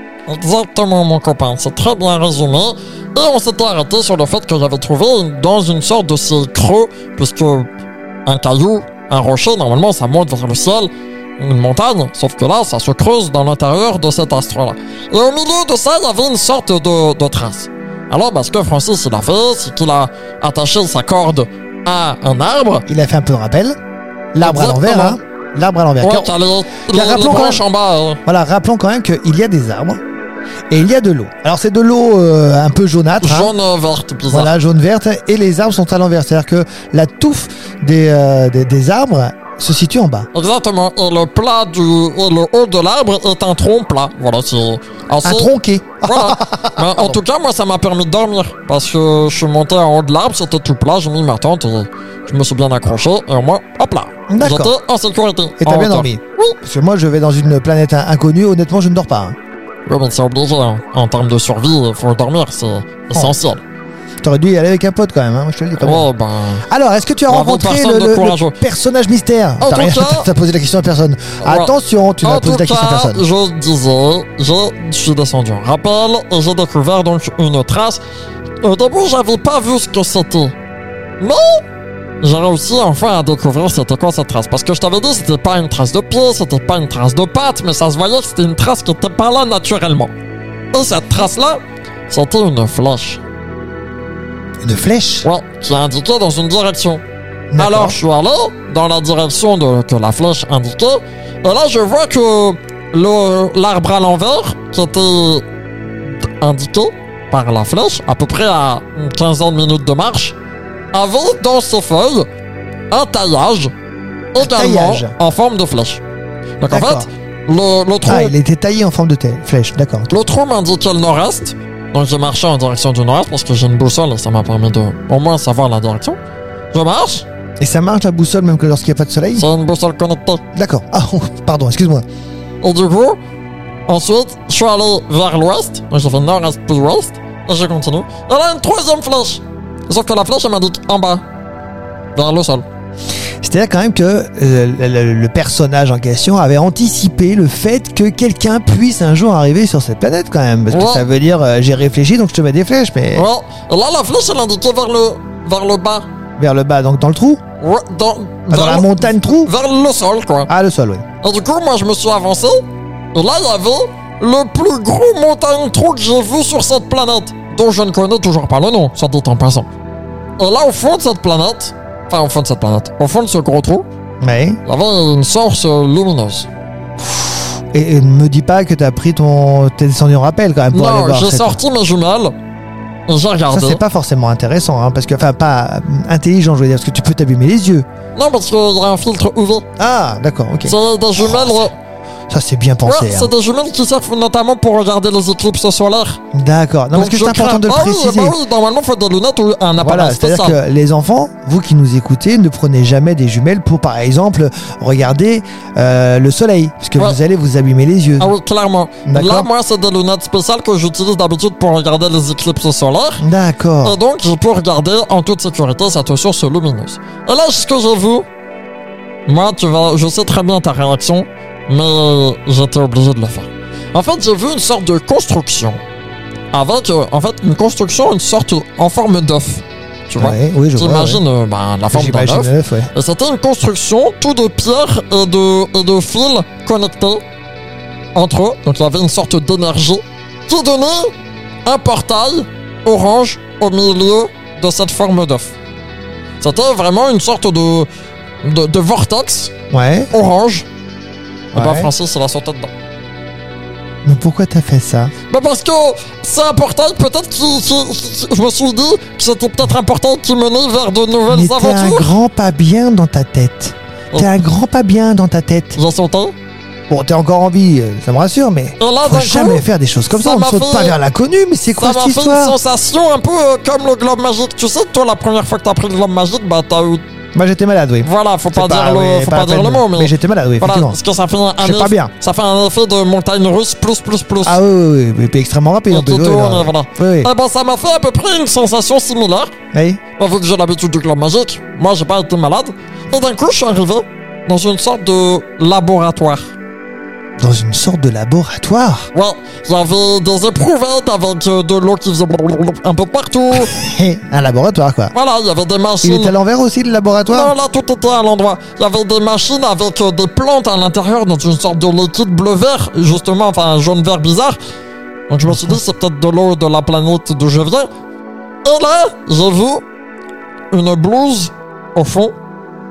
Exactement, mon copain, c'est très bien résumé. Et on s'était arrêté sur le fait que j'avais trouvé une- dans une sorte de ces creux, puisque un caillou, un rocher, normalement ça monte vers le ciel, une montagne, sauf que là ça se creuse dans l'intérieur de cet astre-là. Et au milieu de ça, il y avait une sorte de, de trace. Alors, bah, ce que Francis il a fait, c'est qu'il a attaché sa corde à un arbre. Il a fait un peu de rappel. L'arbre à l'envers, hein. L'arbre à l'envers. Ouais, Car- qui a les, car les- les rappelons quand branches en bas. euh, Voilà, rappelons quand même qu'il y a des arbres et il y a de l'eau. Alors c'est de l'eau euh, un peu jaunâtre. hein. jaune euh, verte, bizarre. Voilà, jaune verte et les arbres sont à l'envers, c'est-à-dire que la touffe des, euh, des, des arbres se situe en bas. Exactement. Et le plat du, et le haut de l'arbre est un tronc plat. Voilà, c'est assez. Un tronqué. Voilà. Mais en tout cas, moi, ça m'a permis de dormir. Parce que je suis monté en haut de l'arbre, c'était tout plat, j'ai mis ma tente, et je me suis bien accroché, et au moins, hop là. D'accord. J'étais en sécurité. Et En t'as bien hauteur. dormi. Oui. Parce que moi, je vais dans une planète in- inconnue. Honnêtement, je ne dors pas. hein. Oui, mais c'est obligé. hein. En termes de survie, il faut dormir, c'est Oh. essentiel. T'aurais dû y aller avec un pote quand même. hein, moi, je te le dis quand même. Ouais, ben. Alors, est-ce que tu as Bravo, rencontré personne le, de le- le courageux. personnage mystère En T'as tout rien- cas- T'as posé la question à personne. Voilà. Attention, tu n'as en posé tout la question à cas, personne. je disais, je suis descendu en rappel et j'ai découvert donc une trace. Au début, j'avais pas vu ce que c'était. Mais j'ai réussi enfin à découvrir c'était quoi cette trace. Parce que je t'avais dit, c'était pas une trace de pied, c'était pas une trace de patte, mais ça se voyait que c'était une trace qui était pas là naturellement. Et cette trace-là, c'était une flèche. Une flèche Ouais, qui indiquait dans une direction. D'accord. Alors je suis allé dans la direction de, que la flèche indiquait, et là je vois que le, l'arbre à l'envers, qui était indiqué par la flèche, à peu près à une quinzaine de minutes de marche, avait dans ses feuilles un taillage également taillage. en forme de flèche. Donc en D'accord. fait, le, le trou Ah, il était taillé en forme de telle flèche, d'accord. le trou m'indiquait le nord-est. Donc j'ai marché en direction du nord-est parce que j'ai une boussole et ça m'a permis de au moins savoir la direction. Je marche, Et ça marche la boussole même que lorsqu'il n'y a pas de soleil c'est une boussole connectée. D'accord. Ah, oh, pardon, excuse-moi. Et du coup, ensuite, je suis allé vers l'ouest. Donc j'ai fait nord-est puis ouest. Et je continue. Et là, une troisième flèche. Sauf que la flèche, elle m'indique en bas. Vers le sol. C'est-à-dire quand même que euh, le, le- le personnage en question avait anticipé le fait que quelqu'un puisse un jour arriver sur cette planète quand même. Parce que Ouais. ça veut dire euh, j'ai réfléchi donc je te mets des flèches, mais Ouais. Et là, la flèche, elle indiquait vers le, vers le bas. vers le bas, donc dans le trou, Ouais, dans, Ah, dans vers, la le- montagne trou. vers le sol, quoi. Ah, le sol, oui. Et du coup, moi, je me suis avancé. Et là, il y avait le plus gros montagne trou que j'ai vu sur cette planète, dont je ne connais toujours pas le nom, soit dit en passant. Et là, au fond de cette planète, enfin, au fond de cette planète, au fond de ce gros trou, Ouais. il y avait une source euh, lumineuse. Et, et ne me dis pas que t'as pris ton. T'es descendu en rappel quand même pour aller Non, voir. j'ai cette- sorti mes jumelles et j'ai Ça, regardé. c'est pas forcément intéressant, hein, parce que. Enfin, pas euh, intelligent, je veux dire, parce que tu peux t'abîmer les yeux. Non, parce qu'il y a un filtre UV. Ah, d'accord, ok. C'est des jumelles. Oh, Ça, c'est bien ouais, pensé. hein. c'est des jumelles qui servent notamment pour regarder les éclipses solaires. hein. D'accord. Non, parce Donc, que c'est je important crains- de le Ah oui, préciser. bah oui, normalement, il faut des lunettes ou un appareil Voilà, spécial. c'est-à-dire que les enfants, vous qui nous écoutez, ne prenez jamais des jumelles pour, par exemple, regarder euh, le soleil, parce que Ouais. vous allez vous abîmer les yeux. Ah oui, clairement. D'accord. Là, moi, c'est des lunettes spéciales que j'utilise d'habitude pour regarder les éclipses solaires. D'accord. Et donc, je peux regarder en toute sécurité cette source lumineuse. Et là, ce que j'ai vu, moi, tu vas, je sais très bien ta réaction, mais euh, j'étais obligé de le faire. En fait, j'ai vu une sorte de construction. Avec, euh, en fait, une construction, une sorte en forme d'œuf. Tu vois Ouais, oui, je vois. ouais. J'imagine euh, ben, la forme d'un J'imagine œuf. l'œuf, ouais. Et Euh, C'était une construction tout de pierres et de, et de fils connectés entre eux. Donc il y avait une sorte d'énergie qui donnait un portail orange au milieu de cette forme d'œuf. C'était vraiment une sorte de, de, de vortex Ouais. orange. Et bah Ouais. Francis, il a sauté dedans. Mais pourquoi t'as fait ça Bah parce que c'est un portail peut-être qui, qui- qui- Je me suis dit que c'était peut-être un portail qui menait vers de nouvelles Mais t'es un aventures. grand pas bien dans ta tête. Oh. T'es un grand pas bien dans ta tête. J'ai sauté. Bon, t'es encore en vie, euh, ça me rassure, mais Et là, faut d'un jamais coup, faire des choses comme ça. Ah, bah, ça On ne m'a saute fait- pas vers l'inconnu, mais c'est ça quoi m'a cette fait une histoire sensation un peu euh, comme le globe magique. Tu sais, toi, la première fois que t'as pris le globe magique, bah t'as eu. Moi, j'étais malade, oui. Voilà, faut C'est pas, dire, oui, le, faut la pas dire peine le de- mot, mais. j'étais malade, oui, voilà, effectivement. parce que ça fait un, un C'est pas eff- bien. ça fait un effet de montagne russe plus plus plus. Ah oui, oui, oui, et puis extrêmement rapide. Et en plus, tout oui, tourne, non. et voilà. Oui, oui. Eh ben, ça m'a fait à peu près une sensation similaire. Oui. Bah, vu que j'ai l'habitude du globe magique, moi j'ai pas été malade. Et d'un coup, je suis arrivé dans une sorte de laboratoire. Dans une sorte de laboratoire. Ouais, il y avait des éprouvettes avec euh, de l'eau qui faisait blablabla un peu partout. Hé, Eh, Un laboratoire, quoi. voilà, il y avait des Il est à machines. l'envers aussi, le Non, laboratoire là, tout était à l'endroit. Il y avait des machines avec euh, des plantes à l'intérieur dans une sorte de liquide bleu-vert, justement, enfin, un jaune-vert bizarre. Donc, je me suis dit, c'est peut-être de l'eau de la planète d'où je viens. Et là, j'ai vu une blouse au fond.